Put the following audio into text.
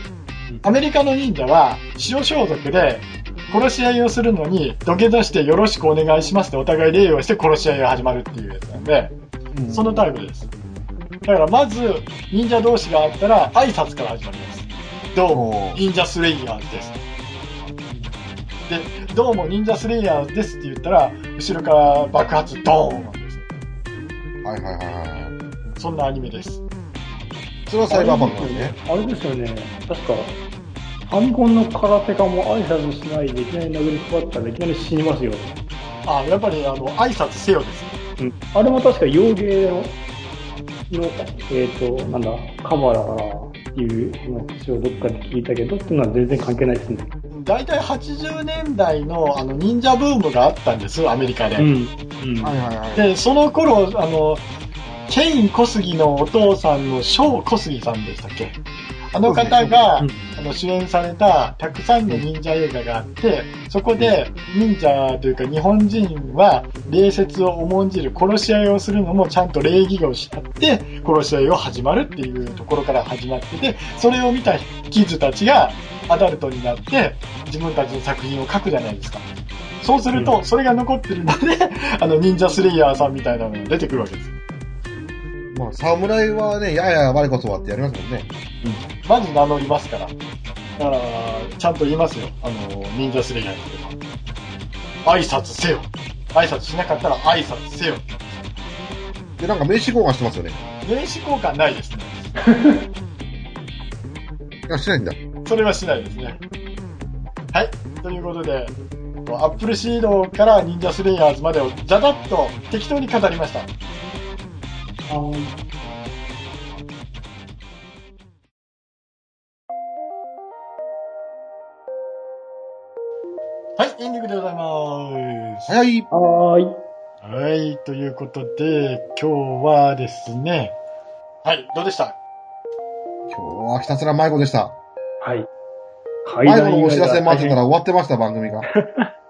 アメリカの忍者は、塩装束で、殺し合いをするのに、土下座してよろしくお願いしますってお互い礼をして殺し合いが始まるっていうやつなんで、うんそのタイプです。だからまず、忍者同士があったら、挨拶から始まります。どうもお、ー忍者スレイヤーズです。で、どうも、忍者スレイヤーズですって言ったら、後ろから爆発、ドーンなんです。はいはいはいはい。そんなアニメです。それはサイバーパンクですね。あれですよね、確か、ファミコンの空手家も挨拶しないでいきなり殴りかかったらいきなり死にますよ。あ、やっぱり、あの、挨拶せよです。うん、あれも確か洋芸の、のえっ、と、なんだ、カバーだからっていう話をどっかで聞いたけど、っていうのは全然関係ないですね。大体80年代の、あの、忍者ブームがあったんです、アメリカで。うん。うん。はいはいはい。で、その頃、あの、ケイン小杉のお父さんのショー小杉さんでしたっけあの方が、うんあの主演されたたくさんの忍者映画があって、そこで忍者というか日本人は礼節を重んじる殺し合いをするのもちゃんと礼儀をしあって殺し合いを始まるっていうところから始まってて、それを見たキズたちがアダルトになって自分たちの作品を書くじゃないですか。そうするうと、それが残ってるので、あの、忍者スレイヤーさんみたいなのが出てくるわけです。まあ、侍はね、やや我こそはってやりますもんね。まず名乗りますから。だから、ちゃんと言いますよ。あの、忍者スレイヤーですけど。挨拶せよ。挨拶しなかったら挨拶せよ。で、なんか名刺交換してますよね。名刺交換ないですね。あ、してないんだ。それはしないですね。はい。ということで、アップルシードから忍者スレイヤーズまでをざざっと適当に語りました。あのはい、エンディングでございます。早い。はーい。はい、ということで、今日はですね、はい、どうでした今日はひたすら迷子でした。はい。迷子のお知らせ待待ってたら終わってました、番組が。